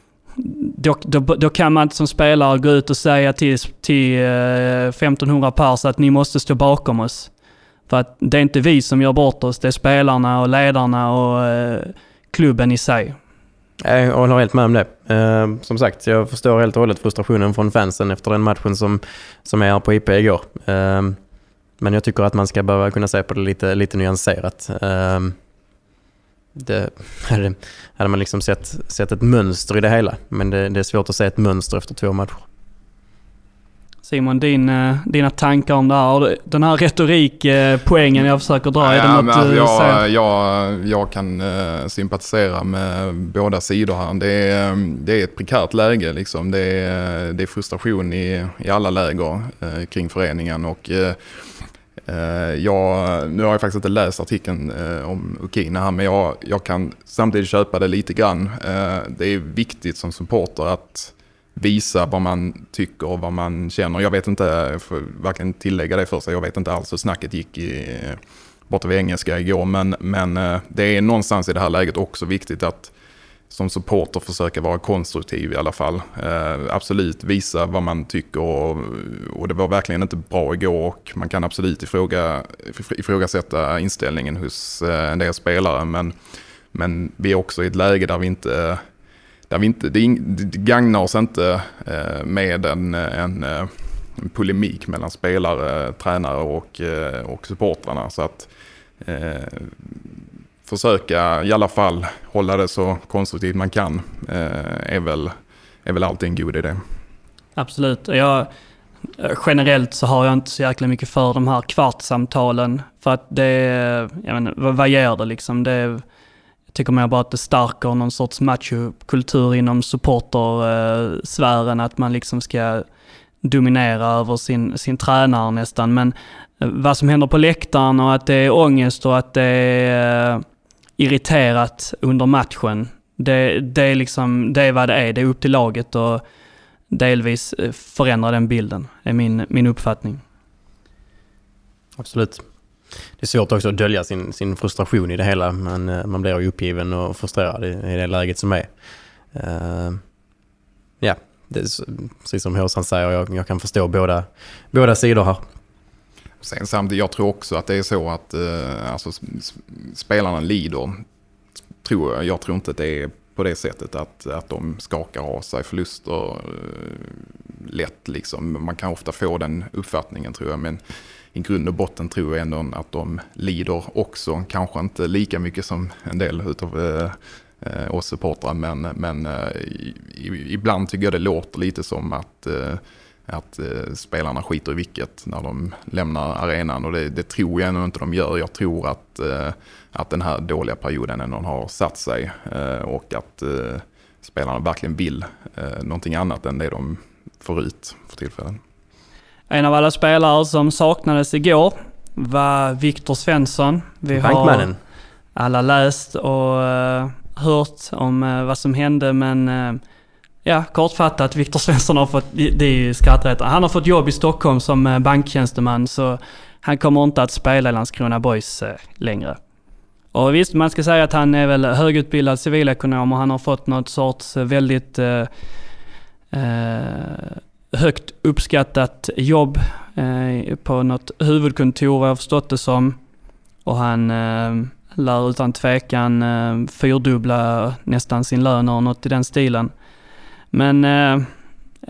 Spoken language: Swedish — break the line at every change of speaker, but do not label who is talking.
Då, då, då, kan man som spelare gå ut och säga till, till eh, 1500 pers att ni måste stå bakom oss. För att det är inte vi som gör bort oss, det är spelarna och ledarna och eh, klubben i sig.
Jag håller helt med om det. Eh, som sagt, jag förstår helt och hållet frustrationen från fansen efter den matchen som, som är på IP igår. Eh, men jag tycker att man ska behöva kunna se på det lite, lite nyanserat. Eh, Eh, det, hade, hade man liksom sett, sett ett mönster i det hela. Men det, det är svårt att se ett mönster efter två matcher.
Simon, din, eh, dina tankar om det här? Den här retorikpoängen jag försöker dra, är det något
alltså,
du
jag,
säger?
Jag, jag kan uh, sympatisera med båda sidor här. Det är, det är ett prekärt läge. Liksom. Det, är, det är frustration i, i alla läger kring föreningen. Och, Eh, jag, nu har jag faktiskt inte läst artikeln eh, om Ukina här, men jag, jag kan samtidigt köpa det lite grann. Eh, det är viktigt som supporter att visa vad man tycker och vad man känner. Jag vet inte, jag får verkligen tillägga det först, jag vet inte alls hur snacket gick i, borta vid engelska igår, men, men det är någonstans i det här läget också viktigt att som supporter försöka vara konstruktiv i alla fall. Eh, absolut visa vad man tycker och, och, det var verkligen inte bra igår och man kan absolut ifråga, ifrågasätta inställningen hos eh, en del spelare. Men, men vi är också i ett läge där vi inte där vi inte, det, det gagnar oss inte eh, med en, en, en polemik mellan spelare, tränare och, eh, och supportrarna. Så att eh, försöka i alla fall hålla det så konstruktivt man kan eh, är, väl, är väl alltid en god idé.
Absolut. Jag, generellt så har jag inte så jäkla mycket för de här kvartssamtalen. För att det, jag menar, vad, ger det liksom? Det tycker mer bara att det stärker någon sorts machokultur inom supportersfären, att man liksom ska dominera över sin, sin tränare nästan. Men eh, vad som händer på läktaren och att det är ångest och att det är eh, irriterat under matchen. Det, det, är liksom, det är vad det är. Det är upp till laget och delvis eh, förändra den bilden, är min, min uppfattning.
Absolut. Det är svårt också att dölja sin, sin frustration i det hela. Man, eh, man blir ju uppgiven och frustrerad i, i det läget som är. Uh, ja, det är, precis som Håsan säger, jag, jag kan förstå båda, båda sidor här.
Sen samtidigt, jag tror också att det är så att eh, alltså, spelarna lider. Tror jag. jag tror inte att det är på det sättet att, att de skakar av sig förluster eh, lätt. Liksom. Man kan ofta få den uppfattningen tror jag. Men i grund och botten tror jag ändå att de lider också. Kanske inte lika mycket som en del utav eh, eh oss supportrar. Men, men eh, i, ibland tycker jag det låter lite som att eh, att eh, spelarna skiter i vilket när de lämnar arenan och det, det tror jag ändå inte de gör. Jag tror att, eh, att den här dåliga perioden ändå har satt sig eh, och att eh, spelarna verkligen vill eh, någonting annat än det de får ut för tillfället.
En av alla spelare som saknades igår var Viktor Svensson. Vi har alla läst och eh, hört om eh, vad som hände men eh, ja, kortfattat, Viktor Svensson har fått, det är ju skrattretande, han har fått jobb i Stockholm som eh, banktjänsteman så han kommer inte att spela i Landskrona Boys eh, längre. Och visst, man ska säga att han är väl högutbildad civilekonom och han har fått något sorts eh, väldigt eh, högt uppskattat jobb eh, på något huvudkontor vad jag har förstått det som. Och han eh, lär utan tvekan eh, fyrdubbla nästan sin lön och något i den stilen. Men eh,